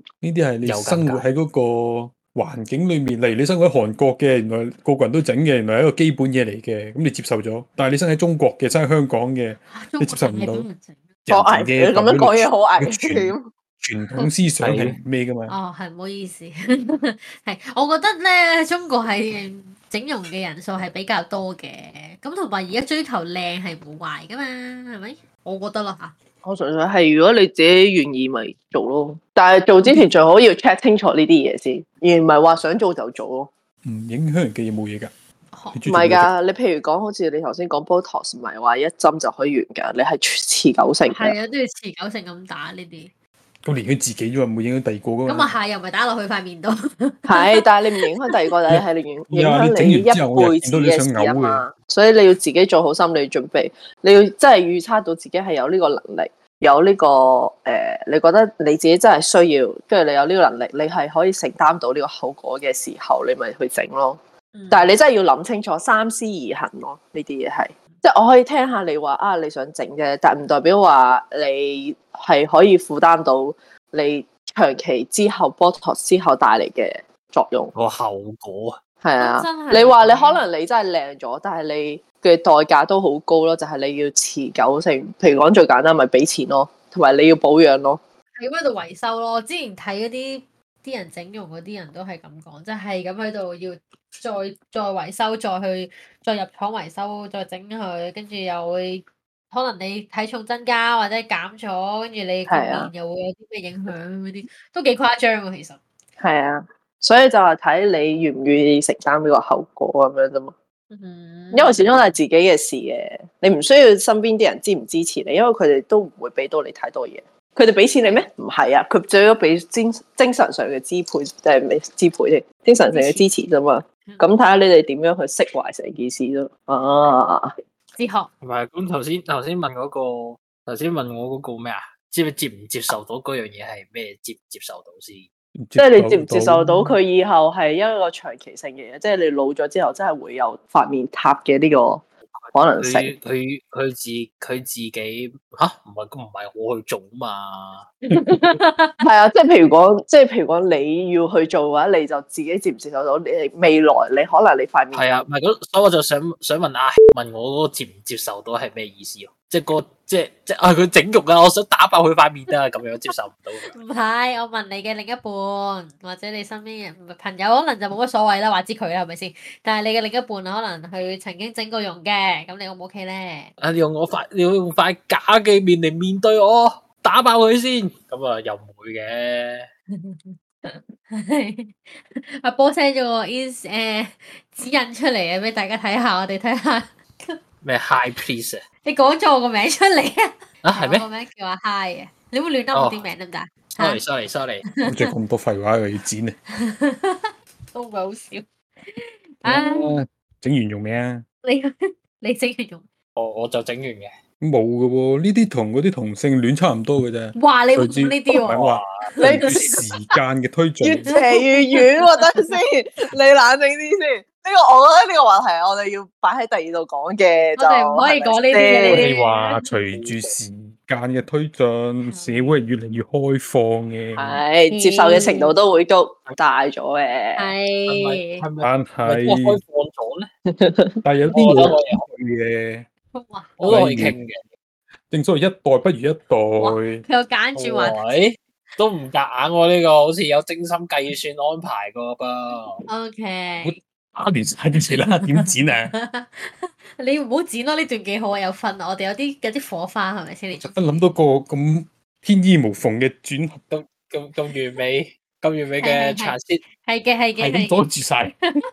呢啲係你又尷尬生活喺嗰個環境裏面，例如你生活喺韓國嘅，原來個個人都整嘅，原來係一個基本嘢嚟嘅，咁你接受咗。但係你生喺中國嘅，生喺香港嘅，中你接受唔國人係到咁整好危人哋嘅險，咁樣講嘢好危全險。傳統思想係咩噶嘛？ 哦，係唔好意思，係我覺得咧，中國係整容嘅人數係比較多嘅，咁同埋而家追求靚係冇壞噶嘛，係咪？我覺得啦嚇。我純粹係如果你自己願意咪做咯，但係做之前最好要 check 清楚呢啲嘢先，而唔係話想做就做咯。唔影響人嘅嘢冇嘢㗎。 學你中意唔做係咩啫，㗎，你譬如講好似你頭先講 Botox 唔係話一針就可以完㗎，你係持久性嘅。係啊，都要持久性咁打呢啲。咁連佢自己啫嘛，唔會影響第二個㗎咁啊嘛。係，又唔係打落去塊面度。係，但係你唔影響第 二個，但係你影你影響你一整完之後我又輩見子到你嘅想事嘔啊嘛。所以你要自己做好心理準備，你要真係預測到自己係有呢個能力，有呢、個誒、呃你覺得你自己真係需要，跟住你有呢個能力，你係可以承擔到呢個後果嘅時候，你咪去整咯。嗯但係你真係要諗清楚，三思而行咯。呢啲嘢係，即係我可以聽下你話啊，你想整啫，但唔代表話你係可以負擔到你長期之後 Botox 之後帶嚟嘅作用。個後果啊，係啊哦真，係你話你嘅可能你真係靚咗，但係你嘅代價都好高咯，就係、你要持久性。譬如講最簡單，咪俾錢咯，同埋你要保養咯。係咁喺度維修咯。我之前睇嗰啲啲人整容嗰啲人都係咁講，即係咁喺度要再再維修，再去再入廠維修，再整佢，跟住又會可能你體重增加或者減咗，跟住你個係啊面又會有啲咩影響嗰啲，都幾誇張喎。其實係啊，所以就係睇你願唔願意承擔呢個後果咁樣啫嘛。嗯因為始終都係自己嘅事嘅，你唔需要身邊啲人支唔支持你，因為佢哋都唔會俾到你太多嘢。佢哋俾錢你咩？唔係啊，佢最多俾精精神上嘅支配，即係咩支配啫，精神上嘅支持啫嘛。咁睇下你哋點樣去釋懷成件事咯。啊，自學唔係咁頭先頭先問嗰個頭先問我嗰個咩啊？接唔接唔接受到嗰樣嘢係咩？接唔接受到先？即係你接唔接受到佢以後係一個長期性嘅嘢，即係你老咗之後真係會有發面塌嘅呢個可能性。佢佢佢自佢自己吓唔係咁唔係我去做嘛？係啊，即係譬如講，即係譬如講，你要去做嘅話，你就自己接唔接受到，你未來你可能你塊面係啊，唔係咁，所以我就想想問阿問我嗰個接唔接受到係咩意思咯？即係個即係即係啊！佢整容啊，我想打爆佢塊面啊，咁樣接受唔到。唔係，我問你嘅另一半或者你身邊人唔係朋友，可能就冇乜所謂啦，話知佢啦，係咪先？但係你嘅另一半啊可能佢曾經整過容嘅，咁你 O 唔 OK 咧？啊！你用我塊，你用塊假嘅面嚟面對我，打爆佢先。咁啊，又唔會嘅。 阿波 send 咗個 ins 誒指引出嚟啊，俾大家睇下，我哋睇下。咩 high please 你講咗我個名出嚟啊？啊，啊！係咩我個名叫阿 Hi 啊，你會亂噏我哦啲名得唔得啊？ ？sorry sorry sorry，我即係咁多廢話又要剪啊！都唔係好笑。唉，嗯整完用未啊？啊你 你整完容，我我就整完嘅。冇嘅喎，呢啲同嗰啲同性戀差唔多嘅啫。哇！你會隨講住呢啲唔係喎？話你隨住時間嘅推進 越，斜越遠喎。等陣先，你冷靜啲先。呢個我覺得呢個話題我哋要擺喺第二度講嘅，就我哋唔可以講呢啲我嘅係咪先哋話隨住時間嘅推進，社會係越嚟越開放嘅。嗯係接受嘅程度都會高大咗嘅。係係咪係咪但係咪真係開係，放咗咧？但係有啲我覺得嘢我有嘅，哇！我都可以傾嘅。正所謂一代不如一代。佢又揀住話喂，都唔夾硬喎、呢、個好似有精心計算安排過噃。 O K，打亂啊晒啲詞啦，點剪 啊？ 你唔好剪咯，呢段幾好啊，有分啊，我哋有啲有啲火花係咪先？你特登諗到個咁天衣無縫嘅轉合，咁咁完美，咁完美係係係嘅 t r 即係嘅，係嘅，係嘅，住晒。